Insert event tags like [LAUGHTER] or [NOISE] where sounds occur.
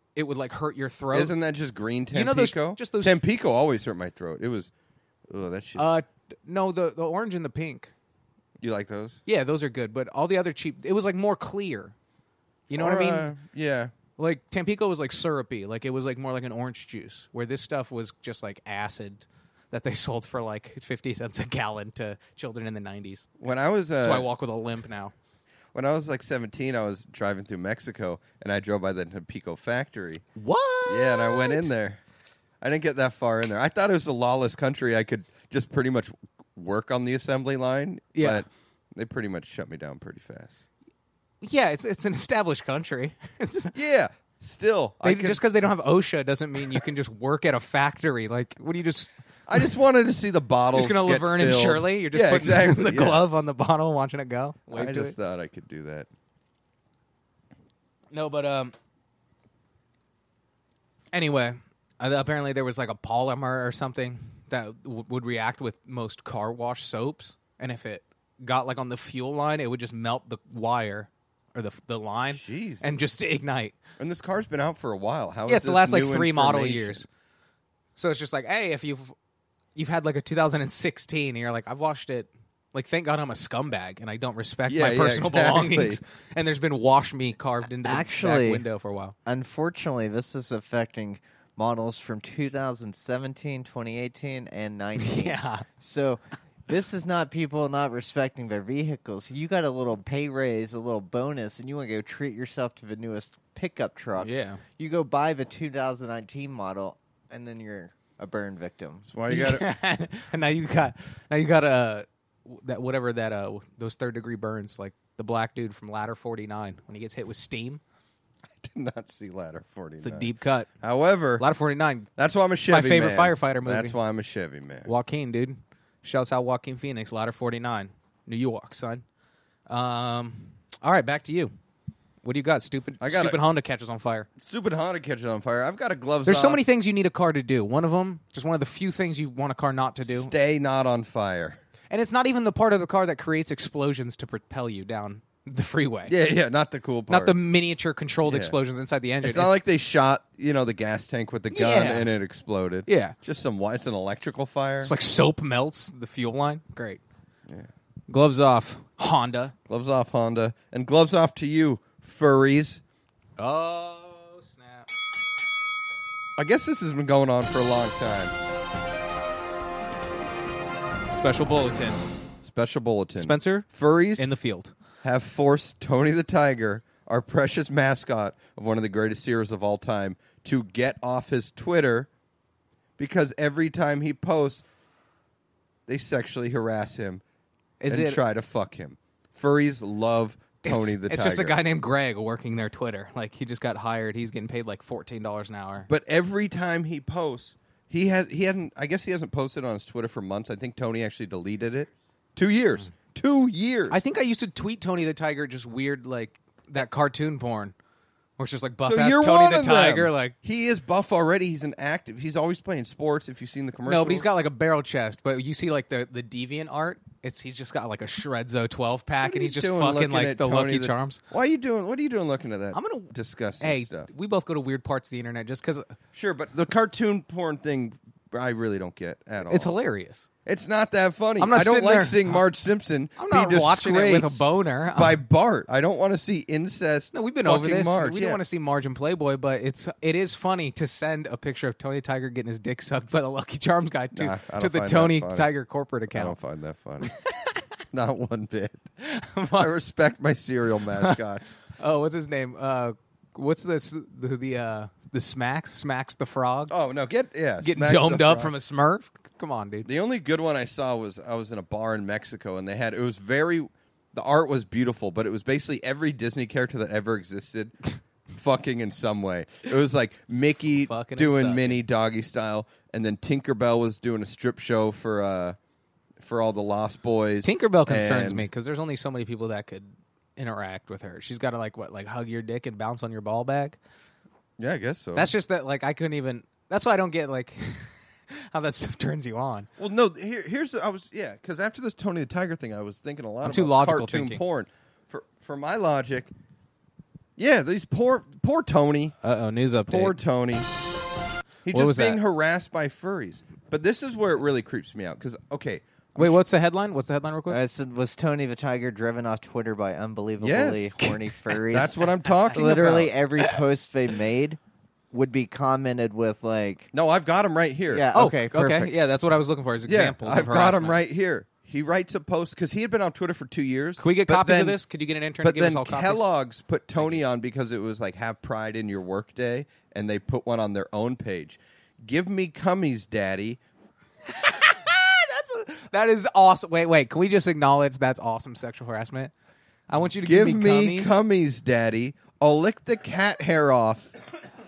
it would like hurt your throat. Isn't that just green Tampico? You know those- just those- Tampico always hurt my throat. It was. Oh, that shit. uh, no, the the orange and the pink. you like those? Yeah, those are good, but all the other cheap. It was like more clear. You know Or, what I mean? uh, yeah. like Tampico was like syrupy, like it was like more like an orange juice, where this stuff was just like acid that they [LAUGHS] sold for like fifty cents a gallon to children in the nineties. When I was uh, So I walk with a limp now. when I was like seventeen, I was driving through Mexico and I drove by the Tampico factory. What? Yeah, and I went in there. I didn't get that far in there. I thought it was a lawless country. I could just pretty much work on the assembly line. Yeah. But they pretty much shut me down pretty fast. Yeah, it's it's an established country. [LAUGHS] It's, Yeah. Still, I They, could, just because they don't have OSHA doesn't mean you can just work at a factory. Like, what do you just? I just wanted to see the bottles. Just gonna get Laverne and filled. Shirley? You're just yeah, putting [LAUGHS] exactly, the yeah. glove on the bottle, and watching it go. Wave I to just it. thought I could do that. No, but um. Anyway, uh, apparently there was like a polymer or something that w- would react with most car wash soaps, and if it got like on the fuel line, it would just melt the wire or the f- the line, Jeez. and just ignite. And this car's been out for a while. How? yeah, is it's the this last like new three model information? years. So it's just like, hey, if you've you've had like a 2016, and you're like, I've washed it. Like, thank God I'm a scumbag and I don't respect Yeah, my yeah, personal exactly. belongings. And there's been wash me carved into the Actually- back window for a while. Unfortunately, this is affecting models from 2017, 2018, and [LAUGHS] 19. Yeah. So this is not people not respecting their vehicles. You got a little pay raise, a little bonus, and you want to go treat yourself to the newest pickup truck. Yeah. You go buy the 2019 model and then you're a burn victim. That's why you [LAUGHS] got [LAUGHS] to and now you got now you got uh w- that whatever that uh w- those third degree burns like the black dude from Ladder 49 when he gets hit with steam. not see ladder forty. It's a deep cut. However, Ladder 49 that's why I'm a Chevy. favorite man. firefighter movie. That's why I'm a Chevy man. Joaquin, dude. Shouts out Joaquin Phoenix, Ladder 49, New York, son. Um, all right, back to you. What do you got, stupid? I got stupid it. Honda catches on fire. Stupid Honda catches on fire. I've got a gloves. There's so off. many things you need a car to do. One of them, just one of the few things you want a car not to do. Stay not on fire. [LAUGHS] And it's not even the part of the car that creates explosions to propel you down the freeway. Yeah, yeah. Not the cool part. Not the miniature controlled explosions inside the engine. It's not like they shot, you know, the gas tank with the gun Yeah. and it exploded. Yeah. Just some wi- it's an electrical fire. it's like soap melts the fuel line. Great. Gloves off, Honda. gloves off Honda and gloves off to you, furries. Oh snap! I guess this has been going on for a long time. Special bulletin. Special bulletin. Spencer Furries in the field. have forced Tony the Tiger, our precious mascot of one of the greatest heroes of all time, to get off his Twitter because every time he posts, they sexually harass him Is and it try to fuck him. Furries love Tony it's, the Tiger. It's just a guy named Greg working their Twitter. Like he just got hired. He's getting paid like fourteen dollars an hour. But every time he posts, he has he hadn't. I guess he hasn't posted on his Twitter for months. I think Tony actually deleted it. Two years. Two years. Mm. I think I used to tweet Tony the Tiger just weird like that cartoon porn, where it's just like buff so ass you're Tony one the of them. Tiger. Like he is buff already. He's an active. He's always playing sports. If you've seen the commercial, no, but he's got like a barrel chest. But you see like the the deviant art. It's he's just got like a Shredzo twelve pack, What are and you he's just doing fucking looking like at the Tony Lucky the- Charms. Why are you doing? What are you doing looking at that? I'm gonna- disgusting Hey, stuff. we both go to weird parts of the internet just because Sure, but the cartoon porn thing, I really don't get at all. it's hilarious. It's not that funny. I'm not I don't sitting like there- seeing Marge Simpson I'm not be watching it with a disgraced boner. [LAUGHS] by Bart. I don't want to see incest. No, we've been fucking over this. Marge. we yeah. don't want to see Marge and Playboy, but it's it is funny to send a picture of Tony Tiger getting his dick sucked by the Lucky Charms guy to, Nah, I to the don't find that Tony funny. Tiger corporate I account. don't find [LAUGHS] that funny. Not one bit. I respect my cereal mascots. Oh, what's his name? Uh, what's this? The the uh, the Smacks Smacks the Frog Oh no, get yeah, getting Smacks the domed up Frog. from a Smurf. Come on, dude. The only good one I saw was I was in a bar in Mexico and they had it was very the art was beautiful, but it was basically every Disney character that ever existed [LAUGHS] fucking in some way. It was like Mickey Fucking and doing sucking. mini doggy style and then Tinkerbell was doing a strip show for uh for all the Lost Boys. Tinkerbell concerns And- me because there's only so many people that could interact with her. She's got to like what like hug your dick and bounce on your ball bag. Yeah, I guess so. That's just that like I couldn't even. That's why I don't get like [LAUGHS] how that stuff turns you on. Well, no. Here, here's the, I was yeah because after this Tony the Tiger thing, I was thinking a lot about too logical cartoon thinking. porn. For for my logic, yeah, these poor poor Tony, Uh oh, news update. poor Tony. He What was just being that? harassed by furries. But this is where it really creeps me out because okay, Wait, what's the headline? What's the headline real quick? Uh, I said, was Tony the Tiger driven off Twitter by unbelievably Yes. [LAUGHS] horny furries? that's what I'm talking [LAUGHS] Literally about. every post they made would be commented with like, No, I've got him right here. yeah, oh, okay, perfect. Yeah, that's what I was looking for. Is yeah, examples. of I've got him harassment. right here. He writes a post because he had been on Twitter for two years. Can we get but copies of then- this? Could you get an intern to But give us then all copies? Kellogg's put Tony on because it was like have pride in your work day, and they put one on their own page. Give me cummies, daddy. That's a- that is awesome. Wait, wait. Can we just acknowledge that's awesome sexual harassment? I want you to give, Give me cummies. cummies, daddy. I'll lick the cat hair off.